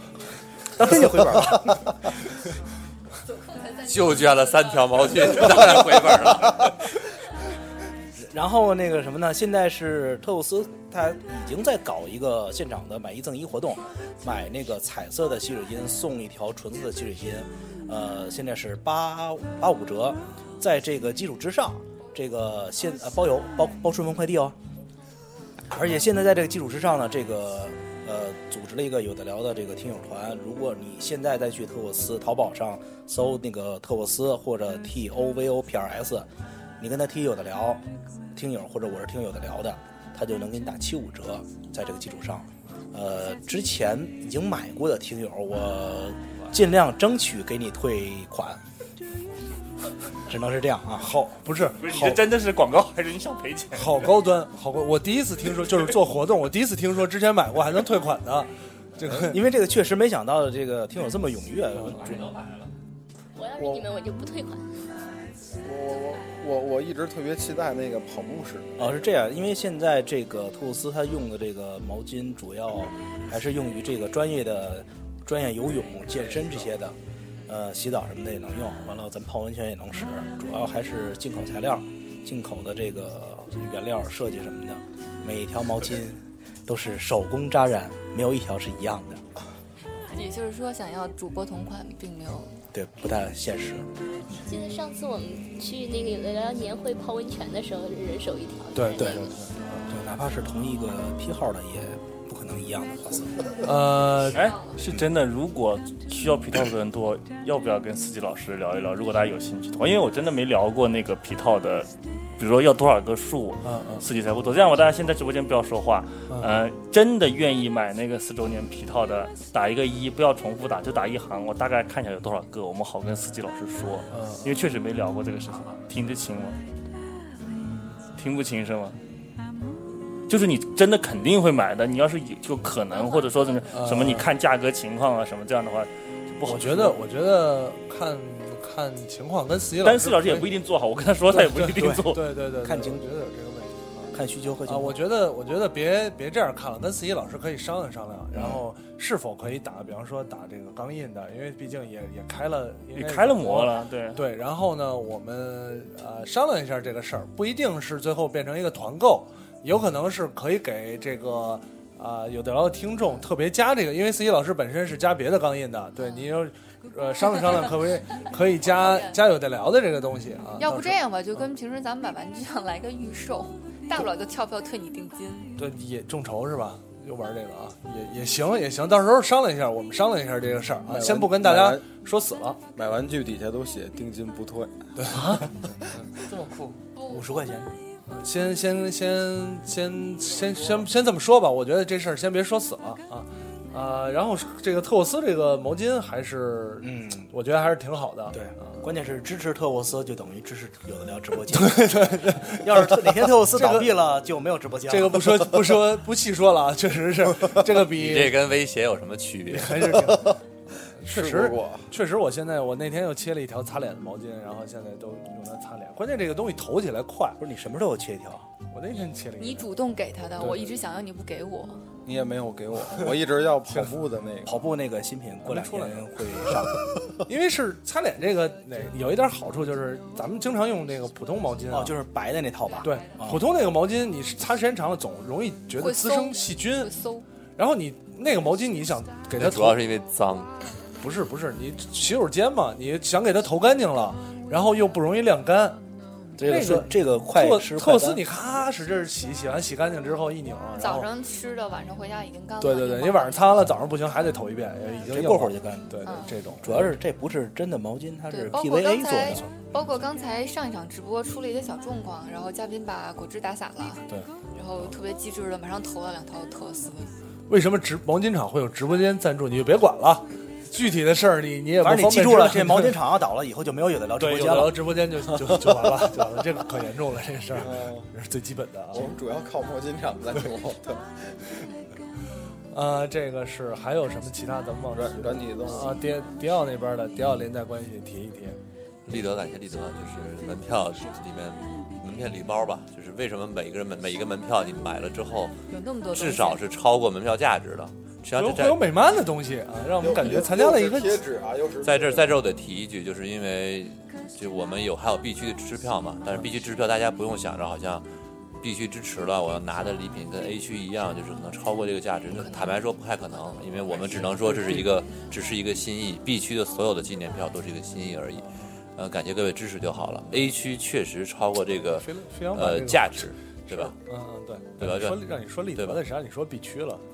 当天就回本了。 就捐了三条毛巾，当然回本了。然后那个什么呢？现在是特布斯，他已经在搞一个现场的买一赠一活动，买那个彩色的吸水巾送一条纯色的吸水巾，呃，现在是八八五折，在这个基础之上，这个现呃包邮包包顺丰快递哦。而且现在在这个基础之上呢，这个呃组织了一个有的聊的这个听友团。如果你现在再去特沃斯淘宝上搜那个特沃斯或者 T O V O P R S，你跟他提有的聊听友或者我是听有的聊的，他就能给你打七五折，在这个基础上。呃，之前已经买过的听友，我尽量争取给你退 款，只能是这样啊。好，不是不是，你好这真的是广告，还是你想赔钱？好高端，好高，我第一次听说就是做活动，我第一次听说之前买过还能退款的，这个呃因为这个确实没想到这个听友这么踊跃，我要是你们，我就不退款。我我我我一直特别期待那个跑步式，哦，是这样，因为现在这个兔斯他用的这个毛巾主要还是用于这个专业的专业游泳、健身这些的，呃，洗澡什么的也能用，完了咱泡温泉也能使，主要还是进口材料、进口的这个原料设计什么的，每一条毛巾都是手工扎染，没有一条是一样的，也就是说，想要主播同款，并没有。对，不太现实。记得上次我们去那个聊聊年会泡温泉的时候，人手一条。对对对对，哪怕是同一个批号的，也不可能一样的发色。呃，哎，是真的，如果需要皮套的人多，要不要跟司机老师聊一聊？如果大家有兴趣的话，因为我真的没聊过那个皮套的，比如说要多少个数，嗯嗯，司机才会多。这样吧，大家先在直播间不要说话，嗯呃，真的愿意买那个四周年皮套的，打一个一，不要重复打，就打一行，我大概看一下有多少个，我们好跟司机老师说，嗯因为确实没聊过这个事情。听得清吗？听不清是吗？就是你真的肯定会买的，你要是有就可能，或者说什么呃什么，你看价格情况啊什么这样的话，就不好我说。觉得我觉得看看情况跟司机老师，但是老师也不一定做好，我跟他说他也不一定做。对对对，看情我觉得有这个问题看需求和啊。啊，我觉得我觉得别别这样看了，跟司机老师可以商量商量，嗯然后是否可以打，比方说打这个钢印的，因为毕竟也也开了，你开了模。了，对，对，然后呢，我们呃商量一下这个事儿，不一定是最后变成一个团购，有可能是可以给这个啊、有的聊的听众特别加这个，因为司机老师本身是加别的钢印的，对你有呃商量商量，可不可以可以加加有的聊的这个东西啊？要不到时这候样吧，就跟平时咱们买玩具上来个预售，大不了就跳票退你定金。对，也众筹是吧？又玩这个啊，也也行也行，到时候商量一下，我们商量一下这个事儿买啊，完先不跟大家买完说死了，买玩具底下都写定金不退，这么酷。五十块钱，先先先先先先先这么说吧，我觉得这事儿先别说死了啊啊、然后这个特沃斯这个毛巾还是，嗯，我觉得还是挺好的，对啊，关键是支持特沃斯，就等于支持有的聊直播间。 对对对，要是哪天特沃斯倒闭了，就没有直播间了。这个不说不说不细说了啊，确实 是这个比你这跟威胁有什么区别？还是挺。确试实，过，确实，我现在我那天又切了一条擦脸的毛巾，然后现在都用它擦脸。关键这个东西投起来快，不是你什么时候切一条？啊我那天切了一条。你主动给他的，对我一直想要你不给我。你也没有给我，我一直要跑步的那 个。跑步那个新品过两天会上，因为是擦脸这个哪有一点好处就是，咱们经常用那个普通毛巾啊，哦，就是白的那套吧？对哦普通那个毛巾，你擦时间长了总容易觉得会滋馊生细菌就，搜，然后你那个毛巾你想给它那主投要是因为脏，不是不是你洗手间嘛，你想给它投干净了，然后又不容易晾干。这个那是个这个快特吃特快斯干你咔使劲洗，洗完洗干净之后一拧，然早后上吃的，晚上回家已经干了。对对对，你晚上擦了，早上不行还得投一遍，已经这硬过会儿了就干。对对嗯这种主要是这不是真的毛巾，它是对包括 PVA 刚做才的。包括刚才上一场直播出了一些小状况，然后嘉宾把果汁打洒了，对，然后特别机智的马上投了两条特斯。为什么直毛巾厂会有直播间赞助，你就别管了。具体的事儿你你也不反正你方记便住了，知这道毛巾厂要倒了，以后就没有有的聊直 播对，有间的聊了。直播间就就就完了，就完了，这个可严重了，这个事儿，嗯这是最基本的啊我。们主要靠毛巾厂赞助，对，呃，这个是还有什么其他咱们忘记软的软体动啊？迪迪奥那边的迪奥连带关系提一提。立德感谢立德，就是门票里面门票礼包吧，就是为什么每个人每每一个门票你买了之后，有那么多东西，至少是超过门票价值的。实际上有这会有在美漫的东西啊，让我们感觉参加了一个又是贴纸啊，又是在这儿在这儿我得提一句，就是因为就我们有还有必须的支票嘛，但是必须支票大家不用想着好像必须支持了，我要拿的礼品跟 A 区一样，就是可能超过这个价值，那坦白说不太可能，因为我们只能说这是一个只是一个心意，B 区的所有的纪念票都是一个心意而已。呃，感谢各位支持就好了。A 区确实超过这个飞飞扬版这呃个价值，对吧？嗯嗯对，对吧说这让你说立德对的，吧谁让你说必区了？